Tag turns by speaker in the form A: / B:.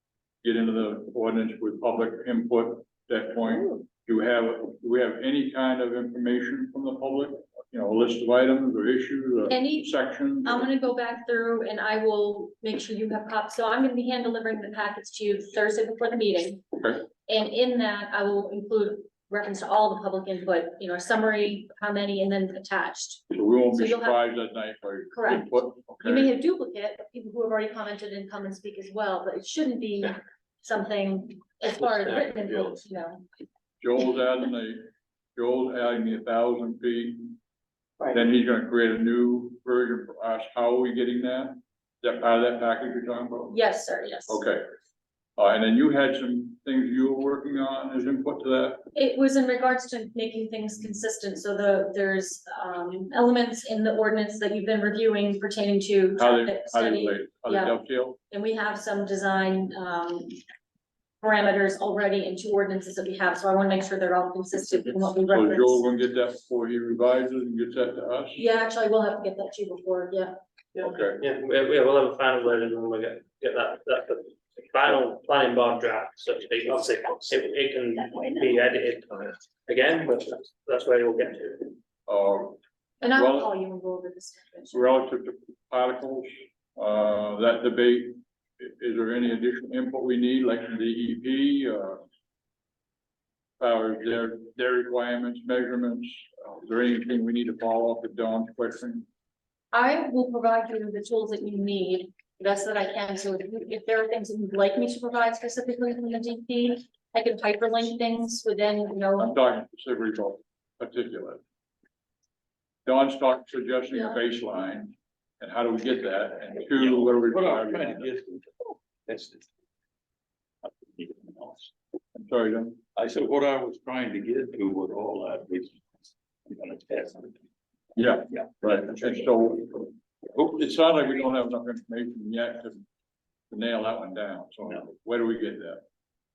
A: Get into the ordinance with public input at that point.
B: Oh.
A: Do you have, do we have any kind of information from the public? You know, a list of items or issues
B: Any-
A: or sections?
B: I'm gonna go back through and I will make sure you have copies. So I'm gonna be hand delivering the packets to you Thursday before the meeting.
A: Okay.
B: And in that, I will include reference to all the public input, you know, summary, how many, and then attached.
A: So we won't be
B: So you'll have-
A: surprised that night by
B: Correct.
A: input,
B: You
A: okay?
B: may have duplicate, of people who have already commented and come and speak as well, but it shouldn't be something as far as written input, you know.
A: Joel's adding the, Joel's adding the thousand feet,
C: Right.
A: then he's gonna create a new version for us, how are we getting that? Is That part of that package you're talking about?
B: Yes, sir, yes.
A: Okay. Uh, and then you had some things you were working on as input to that,
B: It was in regards to making things consistent, so the, there's, um, elements in the ordinance that you've been reviewing pertaining to
A: how they,
B: traffic
A: how they
B: study.
A: relate, how they
B: yeah.
A: dovetail?
B: And we have some design, um, parameters already in two ordinances that we have, so I wanna make sure they're all consistent in what we
A: So Joel
B: reference.
A: gonna get that before he revises and gets that to us?
B: Yeah, actually, we'll have to get that to you before, yeah.
A: Okay,
D: Yeah, we, we will have a final version when we get, get that, that, the final planning board draft, so it, it, it can
C: That way now.
D: be edited again, but that's, that's where you'll get to.
A: uh,
B: And I will
A: Well-
B: call you and go over this. information.
A: relative to particles, uh, that debate, i- is there any additional input we need, like from DEP, uh? Powers, their, their requirements, measurements, uh, is there anything we need to follow up with Don's question?
B: I will provide you with the tools that you need, the best that I can, so if you- if there are things that you'd like me to provide specifically from the DP, I can hyperlink things within, you know,
A: I'm talking specifically about particulate. Don's talking, suggesting
B: Yeah.
A: a baseline, and how do we get that, and two, what are we?
E: What I'm trying to get. that's it.
A: I'm Sorry, Don,
E: I said, what I was trying to get to with all that was. I'm gonna test it.
A: yeah,
E: Yeah.
A: right, and so, oh, it sounds like we don't have enough information yet to to nail that one down, so
E: No.
A: where do we get that?